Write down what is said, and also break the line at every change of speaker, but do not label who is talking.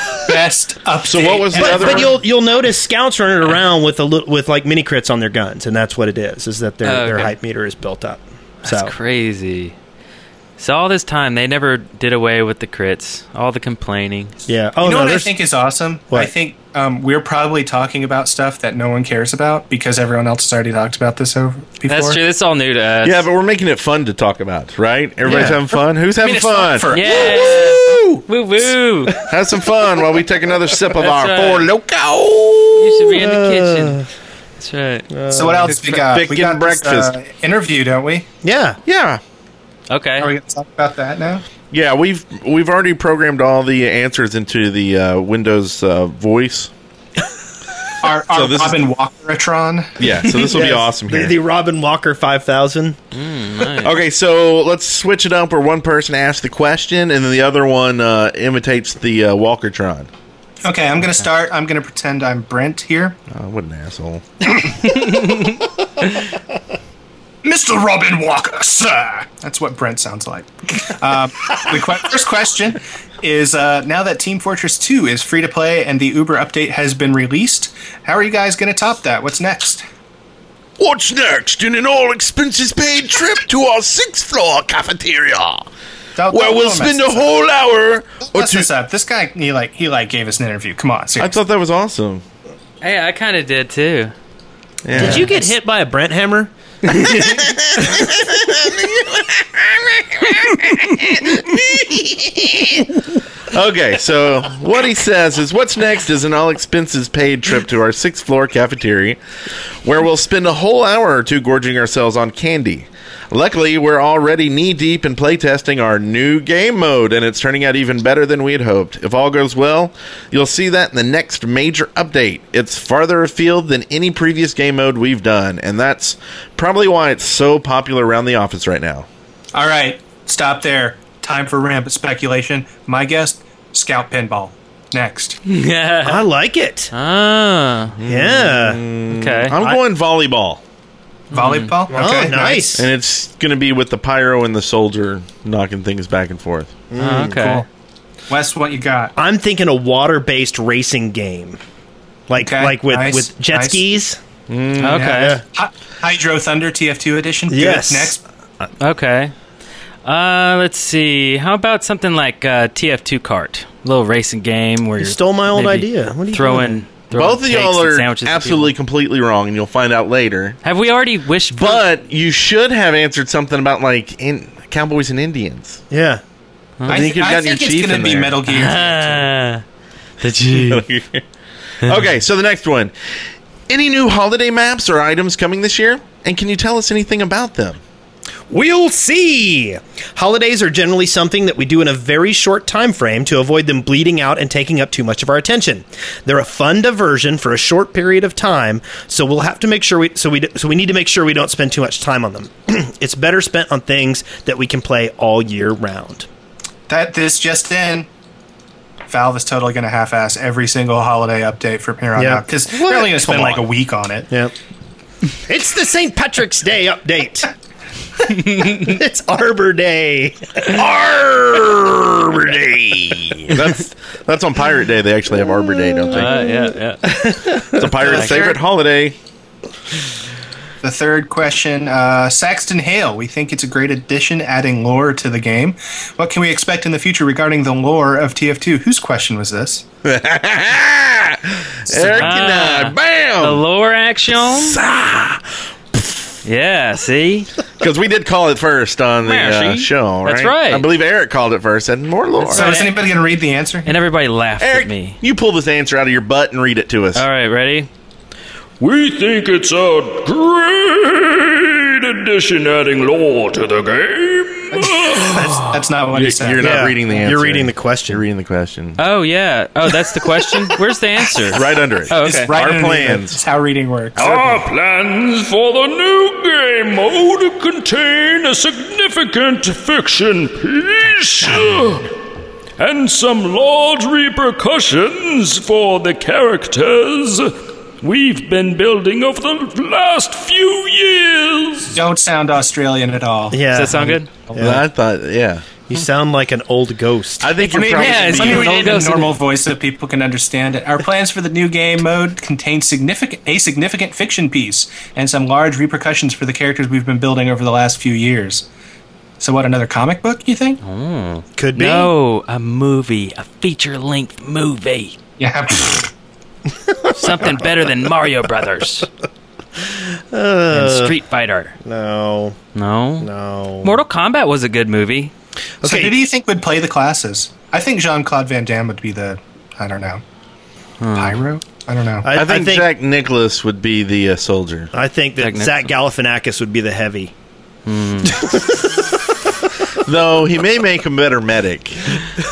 Best update.
So what was the
ever.
other?
But you'll you'll notice scouts running around with a little, with like mini crits on their guns, and that's what it is. Is that their
Oh,
their
okay.
hype meter is built up.
That's
so
crazy. So all this time they never did away with the crits. All the complaining.
yeah. Oh
You know
no,
what I
there's-
think is awesome?
What?
I think um, we're probably talking about stuff that no one cares about because everyone else has already talked about this over before.
That's true. This is all new to us.
yeah, but we're making it fun to talk about, right? Everybody's
Yeah.
having fun. Who's having
it's fun
fun?
for-
Yes. Woo woo.
Have some fun while we take another sip of our
right.
four loco.
You should be in the
Uh.
kitchen. That's right.
So what else we got?
Big
we got
breakfast.
this, uh, interview, don't we?
yeah.
Yeah,
Okay.
Are we going to talk about that now?
yeah. We've we've already programmed all the answers into the uh, Windows uh, voice.
Our, our
this is-
Robin Walkeratron.
Yeah, so this will be
Yes.
awesome
The,
here.
the Robin Walker five thousand.
Okay, so let's switch it up where one person asks the question and then the other one uh, imitates the uh, Walkertron.
Okay, I'm going to start. I'm going to pretend I'm Brent here.
Oh, what an asshole.
Mr. Robin Walker, sir. That's what Brent sounds like. Um, the que- first question is: uh, Now that Team Fortress 2 is free to play and the Uber update has been released, how are you guys going to top that? What's next?
What's next in an all expenses paid trip to our sixth floor cafeteria
Don't-
where
Oh,
don't-
we'll
don't
spend
mess
a
this up.
whole hour or
Mess
Oh, two?
this up. This guy, he like, he like gave us an interview. Come on,
I
seriously.
thought that was awesome.
Hey, I kind of did too.
Yeah.
Did you get hit by a Brent hammer?
Okay, so what he says is what's next is an all expenses paid trip to our sixth floor cafeteria where we'll spend a whole hour or two gorging ourselves on candy. Luckily, we're already knee deep in playtesting our new game mode, and it's turning out even better than we had hoped. If all goes well, you'll see that in the next major update. It's farther afield than any previous game mode we've done, and that's probably why it's so popular around the office right now.
All right, stop there. Time for rampant speculation. My guest, Scout Pinball. Next.
Hmm.
Yeah.
I like it.
Ah.
Mm.
Yeah.
Okay. Uh-huh,
I'm going volleyball.
Volleyball?
Oh,
Okay,
nice.
And it's going to be with the pyro and the soldier knocking things back and forth.
Oh, okay.
Wes, what you got?
I'm thinking a water based racing game, like
Okay,
like with
nice,
with jet
nice.
skis.
Okay.
Hy- Hydro Thunder TF2 edition. Do it
Yes.
Next.
Okay. Uh, let's see. How about something like uh, TF2 cart, a little racing game where you
stole my old idea. What are you
throwing, throwing
Both of y'all
cakes and
are
sandwiches at
absolutely
people.
completely wrong, and you'll find out later.
Have we already wished? for-
But you should have answered something about like in cowboys and Indians.
Yeah.
I,
think
think,
you've
I
gotten your
think it's
chief
going
in
to be
there.
Metal Gear.
uh,
Ah, the G.
okay, so the next one. Any new holiday maps or items coming this year? And can you tell us anything about them?
We'll see. Holidays are generally something that we do in a very short time frame to avoid them bleeding out and taking up too much of our attention. They're a fun diversion for a short period of time, so we'll have to make sure we so we d- so we need to make sure we don't spend too much time on them. it's better spent on things that we can play all year round.
that this just in. Valve is totally going to half-ass every single holiday update from here on
Yeah.
out because they're only going to spend
Come
like a
on.
week on it.
Yeah. it's the St. Patrick's Day update. it's Arbor Day.
Arbor Day. that's that's on Pirate Day. They actually have Arbor Day, don't they?
Uh, yeah, yeah.
it's a pirate's favorite holiday.
The third question, uh, Saxton Hale. We think it's a great addition, adding lore to the game. What can we expect in the future regarding the lore of TF2? Whose question was this?
Eric and I,
Ah. The
bam!
lower action. Yeah. See.
Because we did call it first on the
Yeah,
uh,
see?
show, right?
That's right.
I believe Eric called it first, and more lore.
So is anybody going to read the answer?
And everybody laughed
Eric,
at me.
you pull this answer out of your butt and read it to us.
All right, ready?
We think it's a great addition adding lore to the game.
That's,
Oh,
that's not what he said.
You're not
Yeah.
reading the
You're
answer.
reading the question.
You're reading the question.
Oh yeah. Oh, that's the question. Where's the answer?
right under it.
Oh,
It's
okay.
right
Our
underneath it.
plans. Oh.
That's how reading works.
Our plans for the new game mode contain a significant fiction piece uh, and some large repercussions for the characters we've been building over the last few years.
Don't sound Australian at all.
Yeah.
Does that sound good?
I thought, yeah.
You sound like an old ghost.
I think you're
Maybe,
probably.
yeah, it's-
maybe we
don't
need
go
a
so-
normal voice so people can understand it. Our plans for the new game mode contain significant a significant fiction piece and some large repercussions for the characters we've been building over the last few years. So what, another comic book, you think?
Oh.
Could be.
No, Oh, a movie, a feature-length movie,
Yeah.
something better than Mario Brothers
Uh.
and Street Fighter.
No.
No.
No.
Mortal Kombat was a good movie.
So
Okay.
who do you think would play the classes? I think Jean Claude Van Damme would be the I don't know. Pyro? I don't know.
I think Jack Nicholas would be the uh, soldier.
I think that
Technic-
Zach Galifianakis would be the heavy.
Though he may make a better medic.